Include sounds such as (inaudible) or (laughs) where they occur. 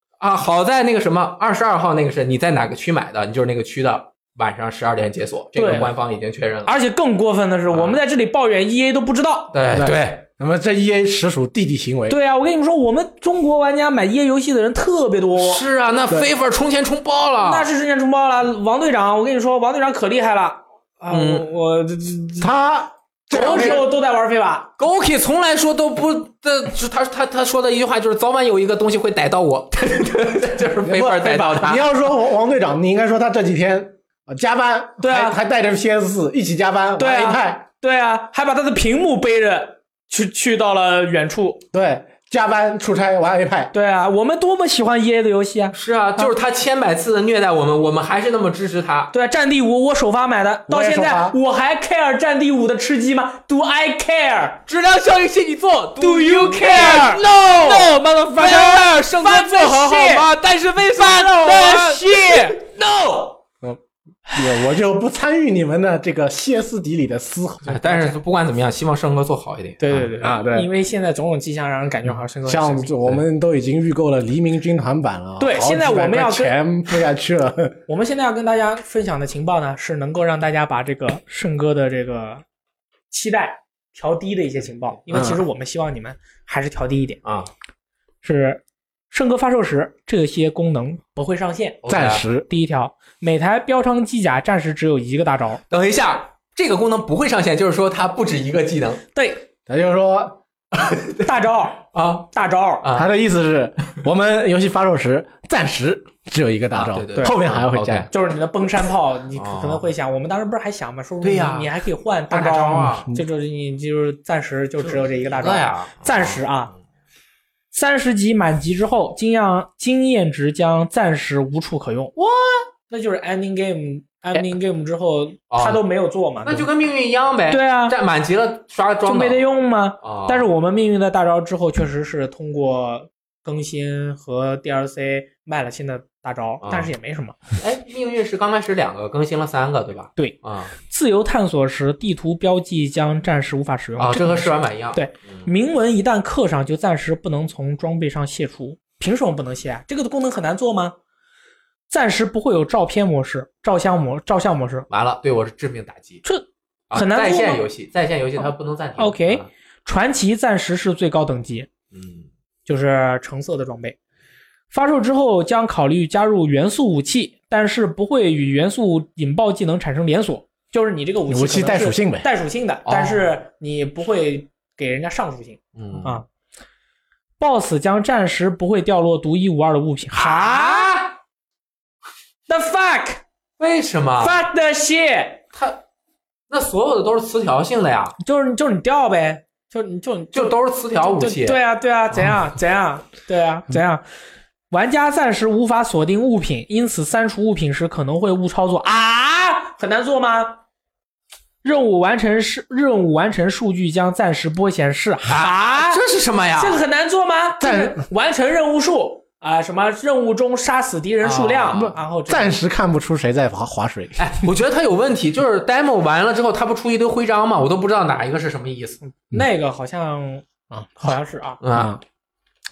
啊！好在那个什么二十二号那个是你在哪个区买的，你就是那个区的晚上十二点解锁，这个对官方已经确认了。而且更过分的是，啊我们在这里抱怨 EA 都不知道。对对对，那么这 E A 实属弟弟行为。哎对啊，我跟你们说，我们中国玩家买 EA 游戏的人特别多，是啊，那对 FIFA 充钱充爆了，那是瞬间冲爆了。王队长，我跟你说，王队长可厉害了啊！嗯我我这他这什么时候都在玩飞吧？ Goki 从来说都不的，就他他他说的一句话就是早晚有一个东西会逮到 (laughs) 我，就是没法逮到啊你他。要说王王队长，你应该说他这几天呃加班，对啊还还带着 P S 四一起加班对玩啊一派，对啊，还把他的屏幕背着去去到了远处。对，加班出差玩 A 派，对啊，我们多么喜欢 EA 的游戏啊！是啊，就是他千百次的虐待我们，我们还是那么支持他。对啊，《战地五》我首发买的，到我也现首在发我还 care《战地五》的吃鸡吗？Do I care？质量效应是你做 Do you care？ No No，motherfucker！圣歌做好好吗？但是为犯的 shit！ No？也我就不参与你们的这个歇斯底里的嘶吼。哎但是不管怎么样，希望圣哥做好一点。对对对啊对因为现在种种迹象让人感觉好像升格 (laughs) 像我们都已经预购了《黎明军团版》了，对好几现在我们百块要跟啊钱不下去 (laughs) 了。我们现在要跟大家分享的情报呢，是能够让大家把这个圣哥的这个期待调低的一些情报，因为其嗯实我们希望你们还是调低一点。啊，是圣哥发售时这些功能不会上线。暂时第一条，每台标枪机甲暂时只有一个大招。等一下，这个功能不会上线，就是说它不止一个技能对，他就说，大招，啊。大招。啊他的意 (laughs) 思是我们游戏发售时暂时只有一个大招啊对对对，后面还会对加，OK。就是你的崩山炮，你哦可能会想，我们当时不是还想吗？说对呀你你还可以换大大招招啊，这就是你就是暂时就只有这一个大招对。呀，暂时啊，三十级满级之后，经验经验值将暂时无处可用。哇，那就是 ending game ending game 之后，哎哦他都没有做嘛，那就跟命运一样呗。对啊，占满级了刷就装没的得用嘛。啊但是我们命运的大招之后，确实是通过更新和 DLC 卖了新的大招啊，但是也没什么。哎，命运是刚开始两个，更新了三个，对吧？对啊自由探索时，地图标记将暂时无法使用。啊，这这和试玩版一样。对嗯，铭文一旦刻上，就暂时不能从装备上卸除。凭什么不能卸啊？这个功能很难做吗？暂时不会有照片模式、照相模、照相模式。完了，对我是致命打击。这啊很难在做线吗游戏，在线游戏它不能暂停。 OK 啊传奇暂时是最高等级，嗯，就是橙色的装备。发售之后将考虑加入元素武器，但是不会与元素引爆技能产生连锁，就是你这个武器武器可能带是属性呗哦带属性的，但是你不会给人家上属性。嗯啊 BOSS 将暂时不会掉落独一无二的物品。哈啊？ ，the fuck 为什啊么？ fuck the shit，它那所有的都是词条性的呀，就是就是你掉呗，就你就就就都是词条武就器。对啊，对啊，怎样怎样，对啊，怎样。玩家暂时无法锁定物品，因此删除物品时可能会误操作啊，很难做吗？任务完成是任务完成数据将暂时不会显示啊，这是什么呀？这个很难做吗？就是完成任务数啊，什么任务中杀死敌人数量，啊然后这暂时看不出谁在划划水。哎，我觉得它有问题，就是 demo 完了之后，它不出一堆徽章吗？我都不知道哪一个是什么意思那个好像啊好像是啊，啊。